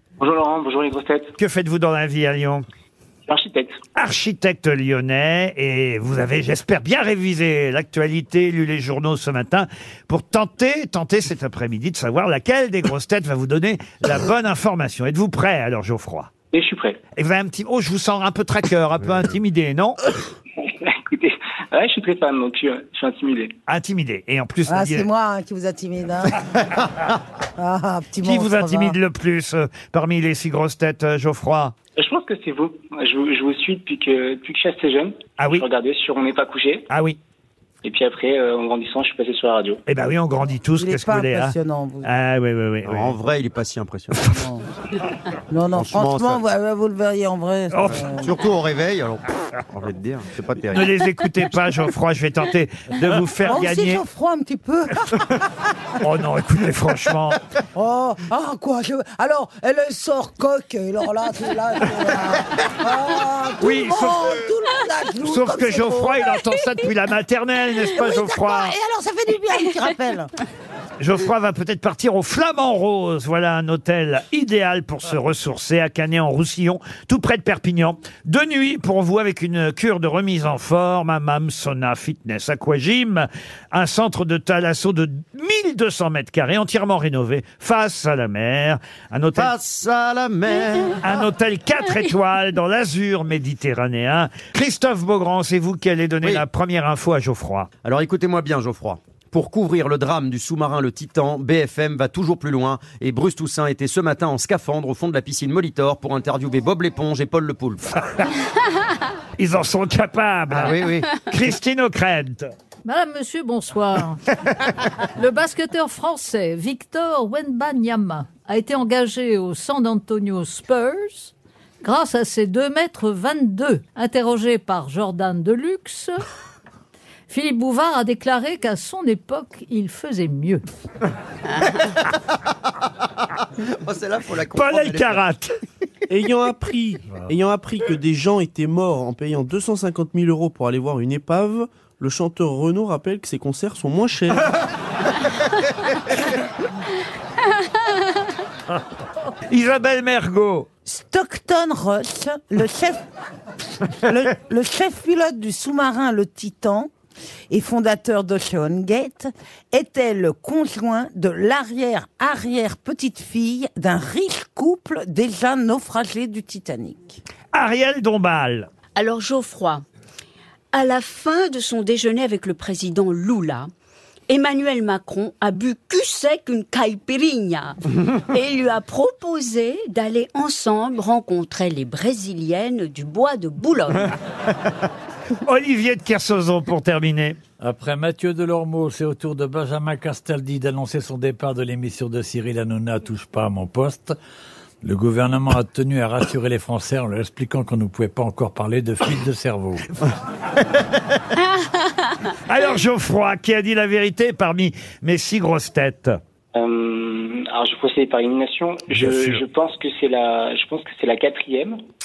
Bonjour Laurent, bonjour les grosses têtes. Que faites-vous dans la vie à Lyon Architecte. Architecte lyonnais, et vous avez, j'espère, bien révisé l'actualité, lu les journaux ce matin, pour tenter, tenter cet après-midi de savoir laquelle des grosses têtes va vous donner la bonne information. Êtes-vous prêt alors Geoffroy Et je suis prêt. Et vous avez un petit, oh, je vous sens un peu traqueur, un peu intimidé, non Écoutez, ouais, je suis très fan, donc je, suis- je suis intimidé. Intimidé. Et en plus, Ah, il- c'est moi hein, qui vous intimide. hein. ah, petit qui monstre, vous va. intimide le plus euh, parmi les six grosses têtes, euh, Geoffroy Je pense que c'est vous. Je, vous- je vous suis depuis que, depuis que je suis assez jeune. Ah oui Je regardais sur On n'est pas couché. Ah oui. Et puis après, euh, en grandissant, je suis passé sur la radio. Eh ben oui, on grandit tous. Il est Qu'est-ce que vous pas voulez hein impressionnant, vous. Ah oui, oui, oui. oui. En vrai, il est pas si impressionnant. Non, non, franchement, franchement, vous, ouais, vous le verriez en vrai. ça- Oh. Surtout au réveil, alors pff, j'ai envie de dire, c'est pas Ne terrible. les écoutez pas, Geoffroy. Je vais tenter de vous faire Oh, si, gagner. j'ai froid un petit peu. Oh non, écoutez, franchement. Oh, ah, quoi je- Alors, elle elle sort coque, et alors là, tout là, tout là. Ah, tout Oui, le monde, sauf- tout le monde la joue, Sauf comme que c'est Geoffroy, beau. il entend ça depuis la maternelle, n'est-ce pas, Oui, Geoffroy d'accord. Et alors, ça fait du bien, un petit rappel. Geoffroy va peut-être partir au Flamand Rose. Voilà un hôtel idéal pour se ressourcer à Canet-en-Roussillon, tout près de Perpignan. De nuit pour vous avec une cure de remise en forme, un Mamsona Fitness Aquagym, un centre de thalasso de 1200 mètres carrés entièrement rénové face à la mer, un hôtel Face à la mer. un hôtel 4 étoiles dans l'azur méditerranéen. Christophe Beaugrand, c'est vous qui allez donner Oui. la première info à Geoffroy. Alors écoutez-moi bien, Geoffroy. Pour couvrir le drame du sous-marin le Titan, BFM va toujours plus loin et Bruce Toussaint était ce matin en scaphandre au fond de la piscine Molitor pour interviewer Bob l'éponge et Paul le poulpe. Ils en sont capables. Ah, oui, oui. Christine O'Krent. Madame, monsieur, bonsoir. Le basketteur français Victor Wenbanyama a été engagé au San Antonio Spurs grâce à ses 2 mètres 22. Interrogé par Jordan Deluxe, Philippe Bouvard a déclaré qu'à son époque, il faisait mieux. Oh, celle-là, faut la comprendre. Paul elle est- Elkarat. Ayant appris, ayant appris que des gens étaient morts en payant 250 000 euros pour aller voir une épave, le chanteur Renaud rappelle que ses concerts sont moins chers. Isabelle Mergot. Stockton Ross, le chef, le, le chef pilote du sous-marin le Titan et fondateur d'Ocean Gate, était le conjoint de l'arrière-arrière-petite-fille d'un riche couple déjà naufragé du Titanic. Ariel Dombal. Alors Geoffroy, à la fin de son déjeuner avec le président Lula, Emmanuel Macron a bu cul sec une caipirinha et lui a proposé d'aller ensemble rencontrer les brésiliennes du bois de Boulogne. Olivier de Kersauzon pour terminer. Après Mathieu Delormeau, c'est au tour de Benjamin Castaldi d'annoncer son départ de l'émission de Cyril Hanouna Touche pas à mon poste. Le gouvernement a tenu à rassurer les Français en leur expliquant qu'on ne pouvait pas encore parler de fuite de cerveau. Alors Geoffroy, qui a dit la vérité parmi mes six grosses têtes Euh, alors je procède par élimination. Je, Bien sûr. je pense que c'est la, je pense que c'est la quatrième.